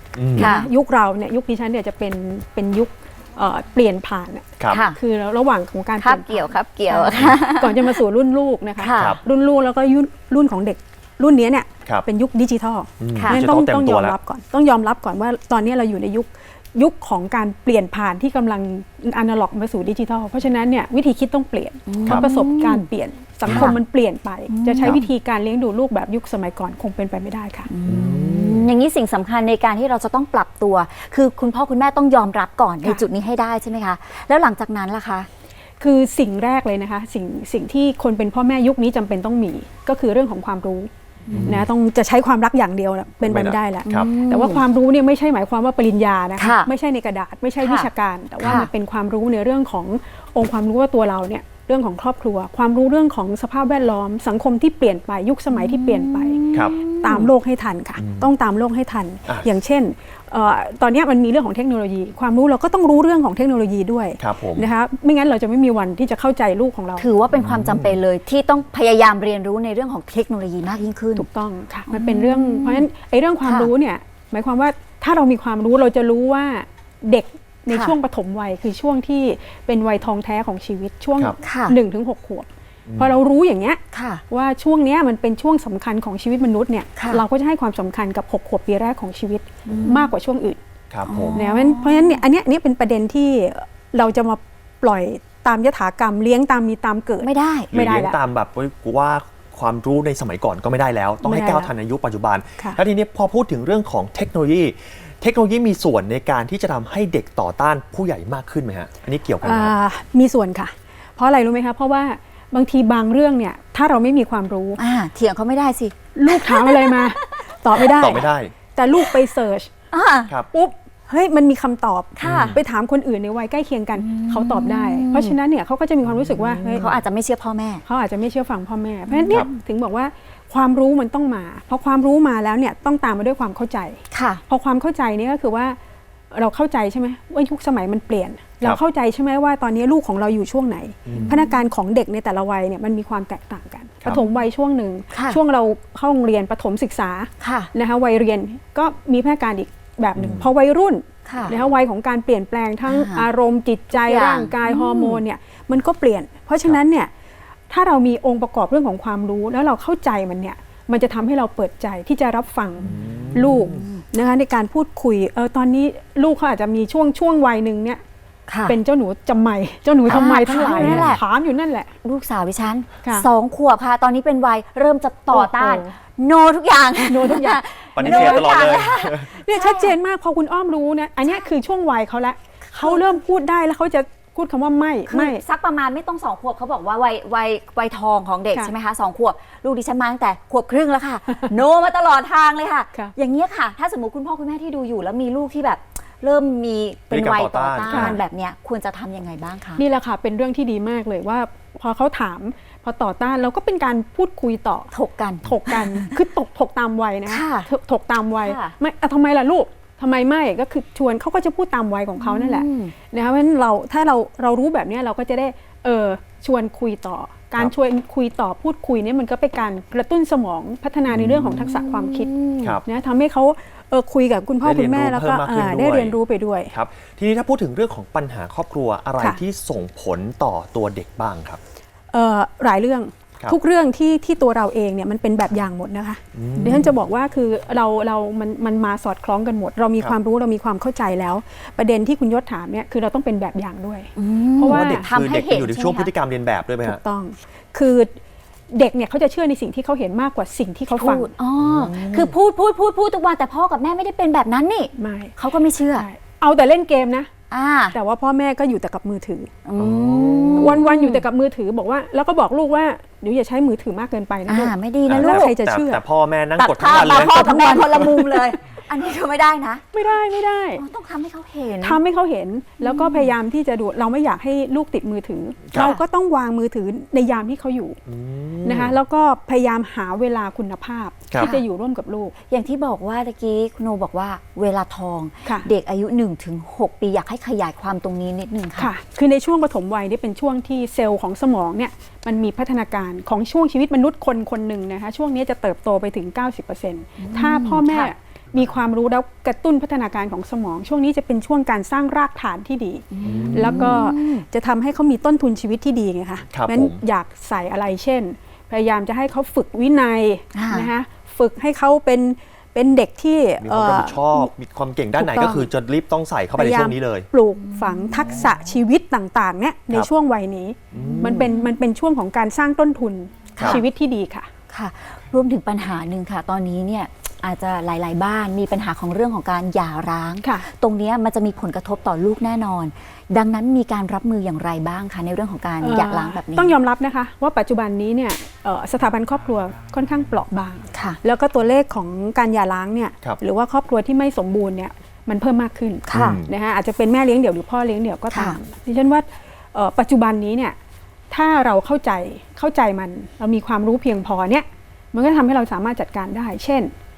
อืม ค่ะ ยุคเราเนี่ยยุคดิฉันเนี่ยจะเป็นเป็นยุคเอ่อเปลี่ยนผ่านอะครับ ค่ะ คือระหว่างของการครับปลี่เกี่ยยนวครับเกี่ยวผ่านก่อนจะมาสู่รุ่นลูกนะคะ ค่ะ ครับ รุ่นลูกแล้วก็ยุครุ่นของเด็ก รุ่นเนี้ยเนี่ยครับเป็นยุคดิจิทัลอืมค่ะงั้นจะต้ต้อองงเต็ต้อมงตัยวอมแล้ว รับก่อนต้องยอมรับก่อนว่าตอนนี้เราอยู่ในยุคยุคของการเปลี่ยนผ่านที่กำลังอนาล็อกมาสู่ดิจิทัลเพราะฉะนั้นเนี่ยวิธีคิดต้องเปลี่ยนครับประสบการณ์เปลี่ยนสังคมค่ะมันเปลี่ยนไป จะใช้ครับวิธีการเลี้ยงดูลูกแบบยุคสมัยก่อนคงเป็นไปไม่ได้ค่ะ อย่างนี้สิ่งสำคัญในการที่เราจะต้องปรับตัว คือคุณพ่อคุณแม่ต้องยอมรับก่อนในค่ะ จุดนี้ให้ได้ใช่ไหมคะ แล้วหลังจากนั้นล่ะคะ คือสิ่งแรกเลยนะคะ สิ่งสิ่งที่คนเป็นพ่อแม่ยุคนี้จำเป็นต้องมี ก็คือเรื่องของความรู้ นะต้องจะใช้ความรักอย่างเดียวน่ะเป็นไปไม่ได้แล้วครับแต่ว่าความรู้เนี่ยไม่ใช่หมายความว่าปริญญานะคะค่ะไม่ใช่ในกระดาษไม่ใช่ค่ะวิชาการ แต่ว่าค่ะมันเป็นความรู้ในเรื่องขององค์ความรู้ว่าตัวเราเนี่ยเรื่องของครอบครัว ความรู้เรื่องของสภาพแวดล้อม สังคมที่เปลี่ยนไปยุคสมัยที่เปลี่ยนไป ครับ ตามโลกให้ทันค่ะ ต้องตามโลกให้ทันอะอย่างเช่นเอ่อตอนเนี้ยมันมีเรื่องของเทคโนโลยี ความรู้เราก็ต้องรู้เรื่องของเทคโนโลยีด้วยครับผมนะคะไม่งั้นเราจะไม่มีวันที่จะเข้าใจลูกของเรา ถือว่าเป็นความจำเป็นเลยที่ต้องพยายามเรียนรู้ในเรื่องของเทคโนโลยีมากยิ่งขึ้น ถูกต้องค่ะมันเป็นเรื่องเพราะฉะนั้นไอ้เรื่องความค่ะรู้เนี่ยหมายความว่าถ้าเรามีความรู้เราจะรู้ว่าเด็กในค่ะช่วงปฐมวัยคือช่วงที่เป็นวัยทองแท้ของชีวิตช่วงครับค่ะ1นถึงหขวบ พอเรารู้อย่างเงี้ยค่ะว่าช่วงเนี้ยมันเป็นช่วงสำคัญของชีวิตมนุษย์เนี่ยค่ะเราก็จะให้ความสำคัญกับ 6 ขวบปีแรกของชีวิตมากกว่าช่วงอื่นครับผมนะเพราะฉะนั้นเพราะฉะนั้นเนี่ยอันเนี้ยอันเนี้ยเป็นประเด็นที่เราจะมาปล่อยตามยถากรรมเลี้ยงตามมีตามเกิดไม่ได้หรือไม่ได้เลี้ยงละตามแบบว่าความรู้ในสมัยก่อนก็ไม่ได้แล้ว ต้องให้ไม่ได้ก้าวละทันในยุคปัจจุบันค่ะแล้วทีนี้พอพูดถึงเรื่องของเทคโนโลยี เทคโนโลยีมีส่วนในการที่จะทำให้เด็กต่อต้านผู้ใหญ่มากขึ้นไหมฮะอันนี้เกี่ยวกันไหมครับอ่ามีส่วนค่ะ เพราะอะไรรู้ไหมคะเพราะว่า บางทีบางเรื่องเนี่ย ถ้าเราไม่มีความรู้อ่าเถียงเขาไม่ได้สิ ลูกถามอะไรมา ตอบไม่ได้ ตอบไม่ได้ แต่ลูกไปเสิร์ชอ่า ครับ ปุ๊บเฮ้ยมันมีคำตอบค่ะ ไปถามคนอื่นในวัยใกล้เคียงกัน เขาตอบได้ เพราะฉะนั้นเนี่ยเขาก็จะมีความรู้สึกว่าเฮ้ย เขาอาจจะไม่เชื่อพ่อแม่ เขาอาจจะไม่เชื่อฟังพ่อแม่ เพราะฉะนั้นเนี่คยรับ ถึงบอกว่าความรู้มันต้องมา พอความรู้มาแล้วเนี่ยต้องตามมาด้วยความเข้าใจ ค่ะ พอความเข้าใจนี่ก็คือว่าเราเข้าใจใช่ไหมว่ายุคสมัยมันเปลี่ยน เราเข้าใจใช่ไหมว่าตอนนี้ลูกของเราอยู่ช่วงไหนพนักงานของเด็กในแต่ละวัยเนี่ยมันมีความแตกต่างกันครัปบฐมวัยช่วงหนึ่งค่ะช่วงเราเข้าโรงเรียนปฐมศึกษาค่ะนะคะวัยเรียนก็มีพนักงานอีกแบบหนึ่งพอวัยรุ่นค่ะนะคะวัยของการเปลี่ยนแปลงทั้งอ่าอารมณ์จิตใจทุกอย่างร่างกายฮอร์โมนเนี่ยมันก็เปลี่ยน เพราะฉะนั้นเนี่ยถ้าเรามีองค์ประกอบเรื่องของความรู้ แล้วเราเข้าใจมันเนี่ยมันจะทำให้เราเปิดใจที่จะรับฟังลูกนะคะในการพูดคุยเออตอนนี้ลูกเขาอาจจะมีช่วงช่วงวัยหนึ่งเนี่ยค่ะ เป็นเจ้าหนูจำไม่เจ้าหนูทำไมอ่าทั้งหลายถามนั่นแหละถามอยู่นั่นแหละ ลูกสาวดิฉันค่ะสองขวบค่ะ ตอนนี้เป็นวัยเริ่มจะต่อต้าน โอ้โห โนทุกอย่างโนทุกอย่าง ปฏิเสธตลอดเลย เนี่ยชัดเจนมากพอคุณอ้อมรู้นะอันเนี้ยคือช่วงวัยเขาละเขาเริ่มพูดได้แล้วเขาจะพูดคำว่าไม่คือไม่ สักประมาณไม่ต้องสองขวบเขาบอกว่าวัยวัยวัยทองของเด็กค่ะใช่ไหมคะสองขวบลูกดิฉันมาตั้งแต่ขวบครึ่งแล้วค่ะ โนมาตลอดทางเลยค่ะ ค่ะอย่างนี้ยค่ะ ถ้าสมมติคุณพ่อคุณแม่ที่ดูอยู่แล้วมีลูกที่แบบ เริ่มมีเป็นวัยต่อพฤติกรรมต่อต้านต้านค่ะแบบเนี้ยควรจะทำยังไงบ้างคะนี่แหละค่ะเป็นเรื่องที่ดีมากเลยว่า พอเขาถามพอต่อต้านเราก็เป็นการพูดคุยต่อถกกันถกกันคือตกถกตามวัยนะค่ะถกถกตามวัยค่ะไม่อะทำไมล่ะลูกทำไมไม่ก็คือชวนเขาก็จะพูดตามวัยของเขานั่นแหละอืมนะคะเพราะฉะนั้นเราถ้าเราเรารู้แบบเนี้ยเราก็จะได้เออชวนคุยต่อ การครับชวนคุยต่อพูดคุยเนี่ยมันก็เป็นการกระตุ้นสมองพัฒนาในเรื่องของทักษะความคิดครับนะทำให้เขาเออคุยกับคุณพ่อได้คุณแม่เรียนรู้แล้วก็เพิ่มมากขึ้นอ่าด้วยได้เรียนรู้ไปด้วยครับทีนี้ถ้าพูดถึงเรื่องของปัญหาครอบครัวอะไรค่ะที่ส่งผลต่อตัวเด็กบ้างครับเอ่อหลายเรื่องครับ ทุกเรื่องที่ที่ตัวเราเองเนี่ยมันเป็นแบบอย่างหมดนะคะดิฉันจะบอกว่าคือเราเรามันมันมาสอดคล้องกันหมด เรามีครับความรู้เรามีความเข้าใจแล้ว ประเด็นที่คุณยศถามเนี่ยคือเราต้องเป็นแบบอย่างด้วยอืมเพราะเพราะว่าว่าเด็กคือทำให้เด็กเห็นอยู่ในใช่ไหมช่วงคะพฤติกรรมเรียนแบบด้วยไหมถูฮะกต้องคือเด็กเนี่ยเขาจะเชื่อในสิ่งที่เขาเห็นมากกว่าสิ่งที่เขาฟังพูดอ๋ออคือพูดพูดพูดพูดทุกวันแต่พ่อกับแม่ไม่ได้เป็นแบบนั้นนี่ไม่เขาก็ไม่เชื่อใช่เอาแต่เล่นเกมนะ อ่าแต่ว่าพ่อแม่ก็อยู่แต่กับมือถืออืมวันวันๆอยู่แต่กับมือถือบอกว่า แล้วก็บอกลูกว่าหนูอย่าใช้มือถือมากเกินไปนะลูก อ่าไม่ดีนะแล้ลูวกใครจะเชื่อแต่พ่อแม่นั่งตัดกดทั้งภาพวันเลมาย พ่อกับแม่คนละมุมเลย อันนี้คือไม่ได้นะไม่ได้ไม่ได้อ๋อต้องทำให้เขาเห็น ทำให้เขาเห็นแล้วก็พยายามที่จะดูเราไม่อยากให้ลูกติดมือถือ ครับ เราก็ต้องวางมือถือในยามที่เขาอยู่อืม นะคะแล้วก็พยายามหาเวลาคุณภาพครับ ที่จะอยู่ร่วมกับลูก อย่างที่บอกว่าตะกี้คุณโนบอกว่าเวลาทอง ค่ะ เด็กอายุ1ถึง6ปีอยากให้ขยายความตรงนี้นิดนึงค่ะ ค่ะ คือในช่วงปฐมวัยนี่เป็นช่วงที่เซลล์ของสมองเนี่ยมันมีพัฒนาการของช่วงชีวิตมนุษย์คนคนหนึ่งนะคะช่วงนี้จะเติบโตไปถึง 90%ถ้าพ่อแม่ค่ะ มีความรู้แล้วกระตุ้นพัฒนาการของสมอง ช่วงนี้จะเป็นช่วงการสร้างรากฐานที่ดี แล้วก็จะทำให้เขามีต้นทุนชีวิตที่ดีไงคะครับเพาะฉะนั้นผม อยากใส่อะไรเช่น พยายามจะให้เขาฝึกวินัยอ่าน นะคะฝึกให้เขาเป็นเป็นเด็กที่มีความรับผิดชอบเมีความเก่งด้านไหนถูกต้ก็องคือจะรีบต้องใส่เข้าไปในช่วงนี้เลยปลูกฝังทักษะชีวิตต่างๆเนี่ยในครับช่วงวัยนี้ มันเป็นมันเป็นช่วงของการสร้างต้นทุนครับ ชีวิตที่ดีค่ะ ค่ะ รวมถึงปัญหาหนึ่งค่ะ ตอนนี้เนี่ย อาจจะหลาย ๆ บ้านมีปัญหาของเรื่องของการหย่าร้าง ค่ะ ตรงเนี้ยมันจะมีผลกระทบต่อลูกแน่นอน ดังนั้นมีการรับมืออย่างไรบ้างคะในเรื่องของการหย่าร้างแบบนี้ต้องยอมรับนะคะ ว่าปัจจุบันนี้เนี่ยเอ่อสถาบันครอบครัวค่อนข้างเปราะบาง ค่ะ แล้วก็ตัวเลขของการหย่าร้างเนี่ยครับ หรือว่าครอบครัวที่ไม่สมบูรณ์เนี่ยมันเพิ่มมากขึ้นค่ะ นะคะอาจจะเป็นแม่เลี้ยงเดี่ยวหรือพ่อเลี้ยงเดี่ยวก็ตามค่ะดิฉันว่าเอ่อปัจจุบันนี้เนี่ยถ้าเราเข้าใจเข้าใจมันเรามีความรู้เพียงพอเนี่ยมันก็ทำให้เราสามารถจัดการได้ เช่น